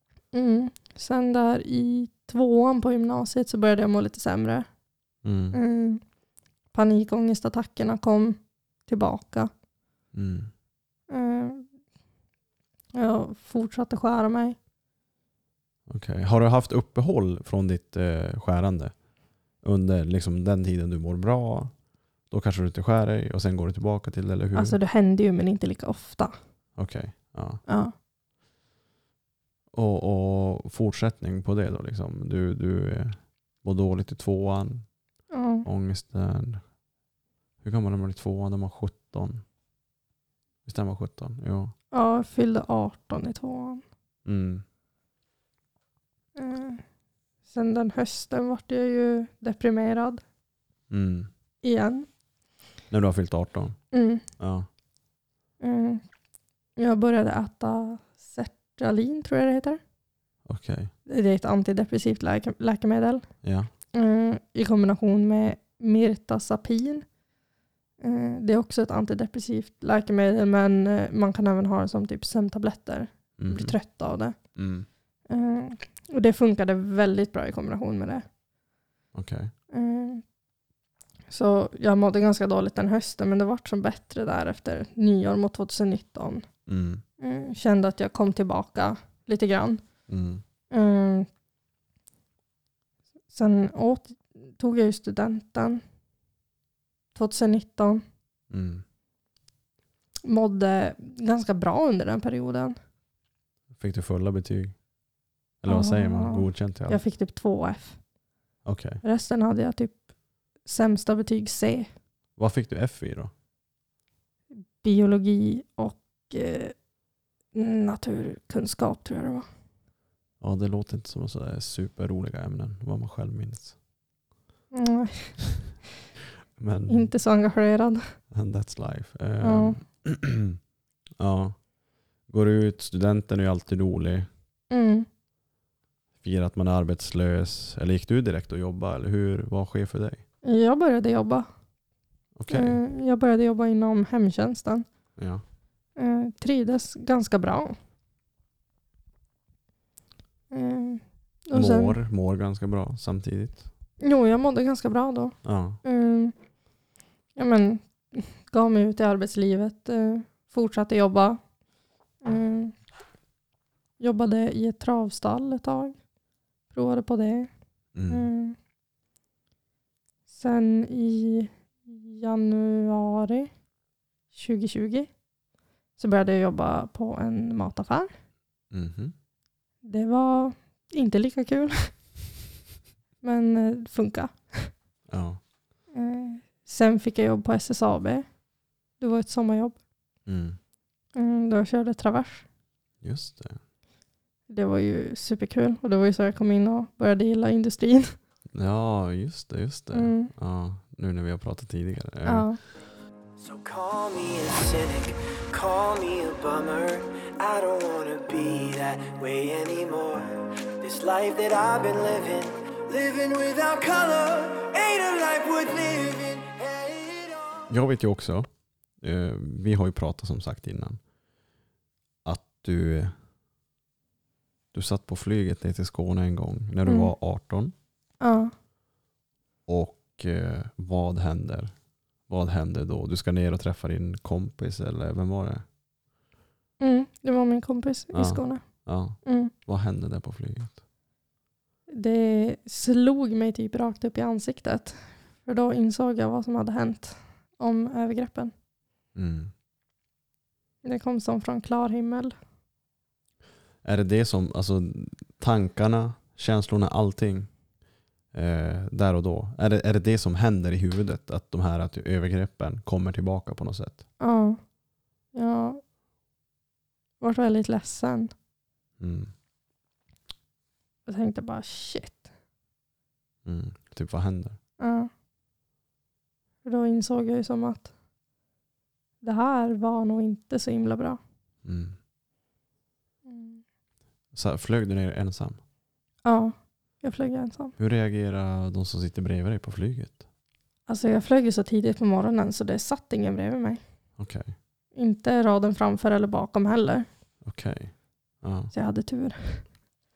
Mm. Sen där i tvåan på gymnasiet så började jag må lite sämre. Mm, Mm. Panikångestattackerna kom tillbaka. mm, Eh, jag fortsatte skära mig. okej. Har du haft uppehåll från ditt eh, skärande under liksom, den tiden du mår bra? Då kanske du inte skär dig och sen går du tillbaka till det, eller hur? Alltså det hände ju men inte lika ofta. Okej, ja. Ja. Och, och fortsättning på det då liksom. Du, du eh, mår dåligt i tvåan, Ja. ångesten. Hur gammal är man i tvåan? När man är 17? Visst är man 17? Jo. ja, jag fyllde 18 i tvåan. Mm. Eh, sen den hösten vart jag ju deprimerad Mm. igen. När du har fyllt 18? Mm. Ja. Mm. Jag började äta sertralin tror jag det heter. Okej. Det är ett antidepressivt läke- läkemedel. Ja. eh, i kombination med mirtazapin. Eh, det är också ett antidepressivt läkemedel men eh, man kan även ha det som typ sömntabletter. Mm. Blir trött av det. Mm. Eh, och det funkade väldigt bra i kombination med det. Okej. Eh, så jag mådde ganska dåligt den hösten men det vart som bättre där efter nyår mot 2019. Mm. Eh, kände att jag kom tillbaka lite grann. Mm. Eh, sen åt, tog jag ju studenten 2019. Mm. Mådde ganska bra under den perioden. Fick du fulla betyg? Eller vad säger man? Ah. Godkänt i allt? Jag fick typ 2F. Okej. Resten hade jag typ sämsta betyg C. Vad fick du F i då? Biologi och eh, naturkunskap tror jag det var. Ja, det låter inte som sådär superroliga ämnen, vad man själv minns. Mm, Men... inte så engagerad. And that's life. Ja. Ehm, ja. Går ut, studenten är ju alltid rolig. Mm. Firar att man är arbetslös. Eller gick du direkt och jobbade? Eller hur? Vad sker för dig? Jag började jobba. Okej. Eh, jag började jobba inom hemtjänsten. Ja. Eh, trivdes ganska bra. Eh, och sen, Mår, mår ganska bra samtidigt. jo, jag mådde ganska bra då. Ja. Eh, ja, men, gav mig ut i arbetslivet, eh, fortsatte jobba. Eh, jobbade i ett travstall ett tag. Provade på det. Mm. Mm. Sen i januari 2020 så började jag jobba på en mataffär. Mhm. Det var inte lika kul, men eh, det funkar. Ja. Eh, Sen fick jag jobb på SSAB. Det var ett sommarjobb. Mm. Mm, Då jag körde travers. Just det. Det var ju superkul och det var ju så jag kom in och började gilla industrin. Ja, just det, just det. Mm. Ja, nu när vi har pratat tidigare. Ja. So call me a cynic, call me a bummer. I don't wanna be that way anymore. This life that I've been living, living without color, ain't a life worth living. at all. Jag vet ju också, eh, vi har ju pratat som sagt innan, att du, du satt på flyget ner till Skåne en gång när du Mm. var 18 ja. och eh, vad händer? Vad händer då? Du ska ner och träffa din kompis eller vem var det? Mm, det var min kompis Ja. i Skåne. Ja, Mm. vad hände där på flyget? Det slog mig typ rakt upp i ansiktet. För då insåg jag vad som hade hänt om övergreppen. Mm. Det kom som från klar himmel. Är det det som, alltså tankarna, känslorna, allting eh, där och då. Är det, är det det som händer i huvudet? Att de här att övergreppen kommer tillbaka på något sätt? Ja. Jag var väldigt ledsen. Mm. Jag tänkte bara shit. Mm. Typ vad händer? Ja. För då insåg jag ju som att det här var nog inte så himla bra. Mm. Så här, flög du ner ensam? Ja, jag flög ensam. Hur reagerar de som sitter bredvid dig på flyget? Alltså jag flög ju så tidigt på morgonen så det satt ingen bredvid mig. Okej, Inte raden framför eller bakom heller. okej. Ja. Så jag hade tur.